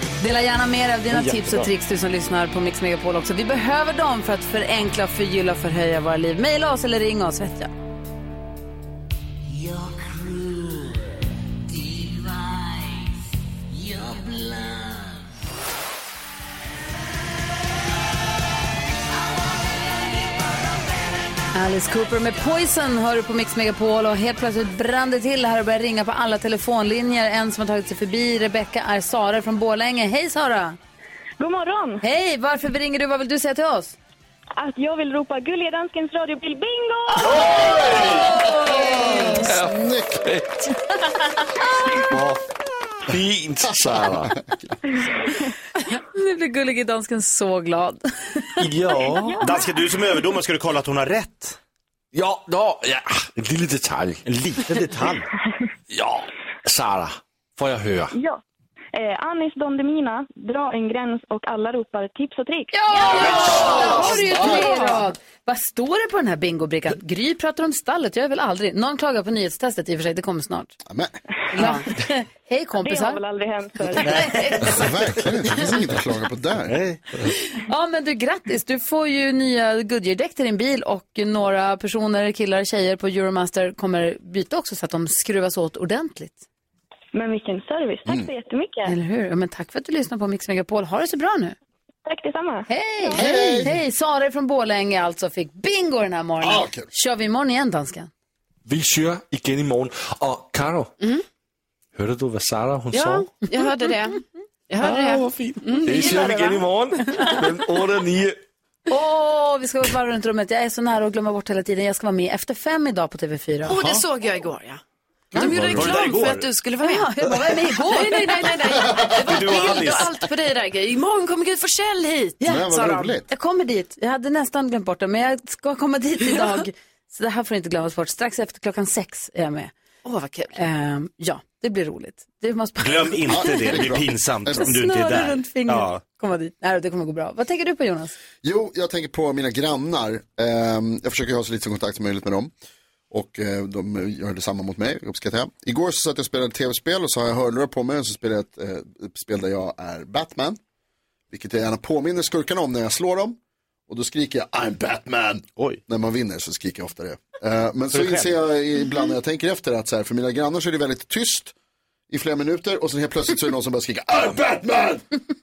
Dela gärna med dig av dina Jättebra. tips och tricks du som lyssnar på Mix Megapol också. Vi behöver dem för att förenkla, förgylla och förhöja våra liv. Maila oss eller ring oss vet jag. Alice Cooper med Poison hör du på Mix Megapol och helt plötsligt brann det till här och började ringa på alla telefonlinjer. En som har tagit sig förbi, Rebecka, är Sara från Borlänge. Hej Sara! God morgon! Hej! Varför ringer du? Vad vill du säga till oss? Att jag vill ropa gulliga danskens radiobil bingo! Snyggt! Vad fint, Sara. Nu blir gullige dansken så glad. Ja. Danske, du som är överdomare, ska du kolla att hon har rätt? Ja, då, ja. En lille detalj. En liten detalj? ja, Sara, får jag höra? Ja. Eh, Anis Don Demina, dra en gräns och alla ropar tips och tricks. Där har du ju tre i rad. Vad står det på den här bingobrickan? Gry pratar om stallet, jag är väl aldrig. Någon klagar på nyhetstestet i och för sig, det kommer snart. Ja. Hej kompisar. Det har väl aldrig hänt förut. Verkligen inte. Det finns inget att klaga på där. Ja, men du, grattis. Du får ju nya Goodyear-däck till din bil och några personer, killar och tjejer på Euromaster kommer byta också så att de skruvas åt ordentligt. Men vilken service. Tack Mm. så jättemycket. Eller hur? Ja, men tack för att du lyssnar på Mix Megapol. Ha det så bra nu. Tack detsamma. Hej! Hej! Hej! Sara från Borlänge alltså fick bingo den här morgonen. Ah, kul. Kör vi imorgon igen, dansken? Vi kör igen imorgon. Och Karo, Mm. hörde du vad Sara hon sa? jag hörde det. Jag hörde Ah, det. Mm, vad fint. Vi kör igen imorgon. Mellan 8 och 9. Åh, vi ska gå ett varv runt rummet. Jag är så nära att glömma bort hela tiden. Jag ska vara med efter fem idag på TV4. Och det såg jag igår ja. Mm. De gjorde Var det där reklam igår? för att du skulle vara med. Ja, jag bara, vad är med igår? Nej, nej, nej, nej, nej. Det Du och var bild Alice. och allt på dig där Gry. Imorgon kommer Gud Forssell hit. Ja, sa de. Jag kommer dit. Jag hade nästan glömt bort det, men jag ska komma dit idag. Så det här får inte glömmas bort. Strax efter klockan sex är jag med. Ehm, Åh, vad kul. ja, det blir roligt. Det måste... Glöm inte det, det blir pinsamt om du inte är Snöre där. runt fingret. Ja. Komma dit. Nej, det kommer gå bra. Vad tänker du på, Jonas? Jo, jag tänker på mina grannar. Ehm, Jag försöker ha så lite som kontakt som möjligt med dem. Och eh, de gör detsamma mot mig, uppskattar jag. Igår så satt jag och spelade tv-spel och så har jag hörlurar på mig och så spelar jag ett eh, spel där jag är Batman. Vilket jag gärna påminner skurkarna om när jag slår dem. Och då skriker jag I'm Batman. Oj. När man vinner så skriker jag ofta det. Eh, Men För så dig inser själv? jag ibland när jag tänker efter att så här, för mina grannar så är det väldigt tyst i flera minuter och sen helt plötsligt så är det någon som börjar skrika I'm Batman!